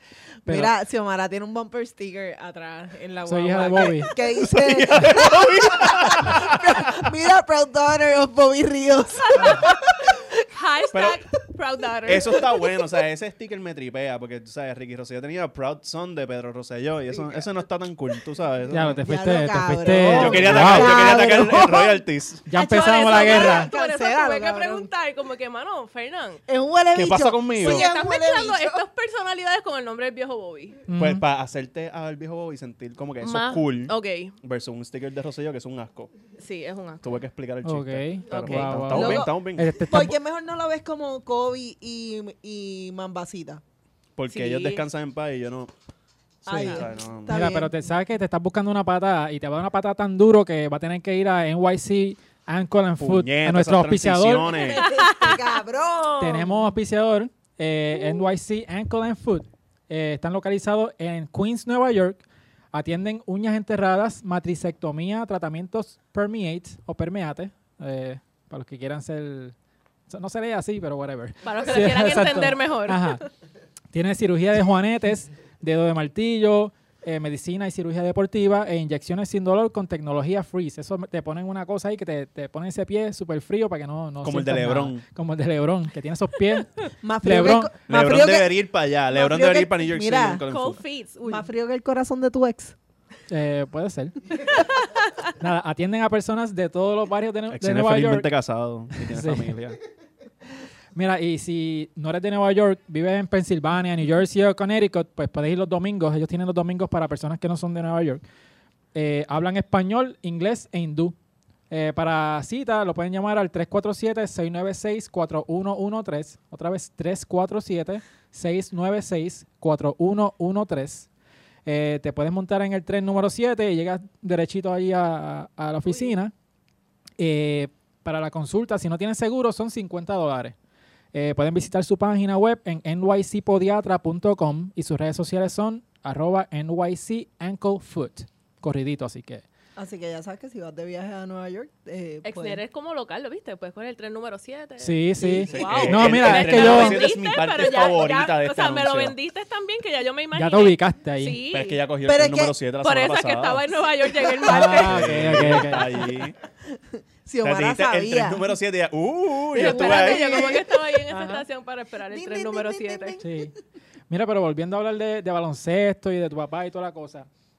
Pero Mira, Xiomara tiene un bumper sticker atrás en la soy hija de guagua Bobby. Que dice. Mira, Proud Daughter of Bobby Ríos. Hashtag Proud Daughter. Eso está bueno, o sea, ese sticker me tripea, porque tú sabes, Ricky Rosselló tenía Proud Son de Pedro Rosselló, y eso, eso no está tan cool, tú sabes. eso Ya, no- te Ya fuiste, lo te cabrón. fuiste. yo, quería Wow. atacar, yo quería Cabrón. atacar el, el royalties. Ya Hacho, empezamos por la eso, guerra. Por eso Cancélalo, tuve que cabrón. preguntar, como que, mano, Fernán, Es un huele ¿Qué bicho. pasa conmigo? Sí, porque es un estás huele mezclando bicho. estas personalidades con el nombre del viejo Bobby. Pues Ujú. para hacerte al viejo Bob y sentir como que eso Más- es cool, Ok, versus un sticker de Rosselló que es un asco. sí, es un asco. Tuve que explicar el chiste. Ok, Pero ok. Wow, pues, wow. estamos bien, Luego- estamos bien. Este está- ¿Por Pues qué mejor no lo ves como Kobe y, y Mambasita? Porque Sí. ellos descansan en paz y yo no. Ay, o sea, no- está Mira, bien. pero te sabes que te estás buscando una patada y te va a dar una patada tan duro que va a tener que ir a NYC Ankle and Foot, Puñeta, a nuestro esas auspiciador. transiciones. Este cabrón. Tenemos auspiciador Uh. eh, NYC Ankle and Foot. Eh, están localizados en Queens, Nueva York. Atienden uñas enterradas, matricectomía, tratamientos permeates o permeate. eh, para los que quieran ser So, No se lee así, pero whatever. Para los que Sí, lo quieran exacto. entender mejor. Ajá. Tiene cirugía de juanetes, dedo de martillo, eh, medicina y cirugía deportiva e inyecciones sin dolor con tecnología freeze. Eso te ponen una cosa ahí que te, te ponen ese pie súper frío para que no, no Como el de sientas nada. Lebrón. Como el de Lebron, que tiene esos pies. Más frío Lebron- que, el co- más Lebron frío que- debería ir para allá. Lebron frío debería que- ir para New York Mira. City. nunca lo Cold enfocó. feet. Uy. más frío que el corazón de tu ex. Eh, puede ser. Nada, atienden a personas de todos los barrios de, Nue- de Jackson es Nueva York. felizmente casado y tiene Sí. familia. Mira, y si no eres de Nueva York, vives en Pensilvania, New Jersey o Connecticut, pues puedes ir los domingos. Ellos tienen los domingos para personas que no son de Nueva York. Eh, hablan español, inglés e hindú. Eh, para cita lo pueden llamar al 347-696-4113. Otra vez, 347-696-4113. Eh, te puedes montar en el tren número 7 y llegas derechito ahí a, a la oficina. Eh, para la consulta, si no tienes seguro, son 50 dólares. Eh, pueden visitar su página web en nycpodiatra.com y sus redes sociales son arroba nycanklefoot. Corridito, así que Así que ya sabes que si vas de viaje a Nueva York, eh, Exner es como local, ¿lo viste? Puedes coger el tren número 7. Sí, sí. Sí. Eh, Wow. No, El- mira, el- es que me yo- lo Esa es mi vendiste, parte pero ya- favorita ya- de este O sea, me lo anuncio. vendiste también que ya yo me imaginé. ya te ubicaste ahí. Sí. Pero Pues es que ya cogió Pero el es tren número que- 7 la Por semana eso es que pasada. estaba en Nueva York, llegué el martes. Ah, ok, ok, ok. Ahí. si Omar Te dijiste el tren sabía. número 7 y ya, ¡uh! Yo Yo estuve espérate, yo ahí. como que estaba ahí en esa Ajá. estación para esperar el Ding, tren ding, número ding, ding, 7. ding. Sí. Mira, pero volviendo a hablar de, de baloncesto y de tu papá y toda la cosa.